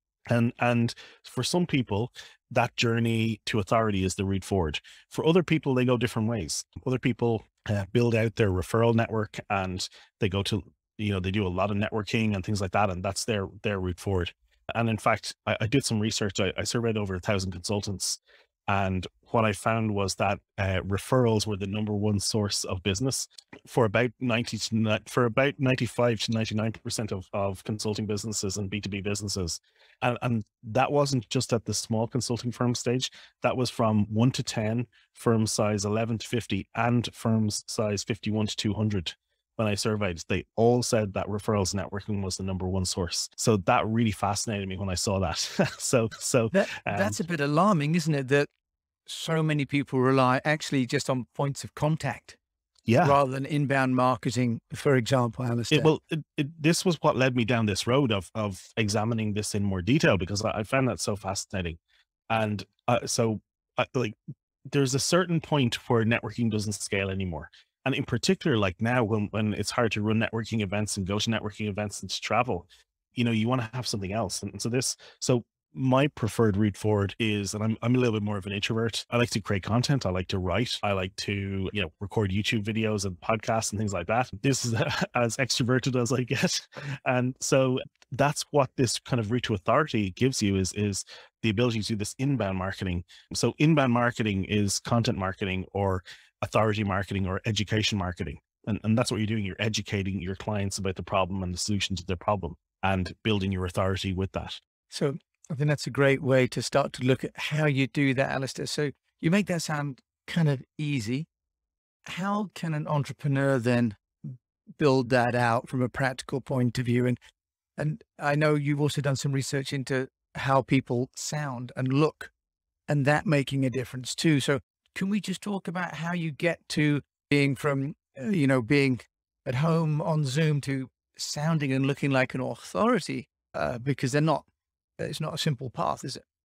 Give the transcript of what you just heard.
And and for some people, that journey to authority is the route forward. For other people, they go different ways. Other people uh, build out their referral network and they go to, you know, they do a lot of networking and things like that, and that's their their route forward. And in fact, I, I did some research. I, I surveyed over a thousand consultants, and what I found was that uh, referrals were the number one source of business for about 90 to, for about 95 to 99% of, of consulting businesses and B2B businesses. And, and that wasn't just at the small consulting firm stage. That was from one to 10, firm size 11 to 50 and firms size 51 to 200 when I surveyed, they all said that referrals networking was the number one source. So that really fascinated me when I saw that. so, so that, um, that's a bit alarming, isn't it? That so many people rely actually just on points of contact. Yeah. Rather than inbound marketing, for example, Alastair. It, well, it, it, this was what led me down this road of of examining this in more detail because I, I found that so fascinating. And uh, so, uh, like, there's a certain point where networking doesn't scale anymore. And in particular, like now, when, when it's hard to run networking events and go to networking events and to travel, you know, you want to have something else. And so this, so my preferred route forward is, and I'm, I'm a little bit more of an introvert. I like to create content. I like to write. I like to, you know, record YouTube videos and podcasts and things like that. This is as extroverted as I get. And so that's what this kind of route to authority gives you is, is the ability to do this inbound marketing. So inbound marketing is content marketing or authority marketing or education marketing. And, and that's what you're doing. You're educating your clients about the problem and the solution to their problem and building your authority with that. So I think that's a great way to start to look at how you do that, Alastair. So you make that sound kind of easy. How can an entrepreneur then build that out from a practical point of view? And and I know you've also done some research into how people sound and look, and that making a difference too. So can we just talk about how you get to being from, uh, you know, being at home on Zoom to sounding and looking like an authority? Uh, because they're not, it's not a simple path, is it?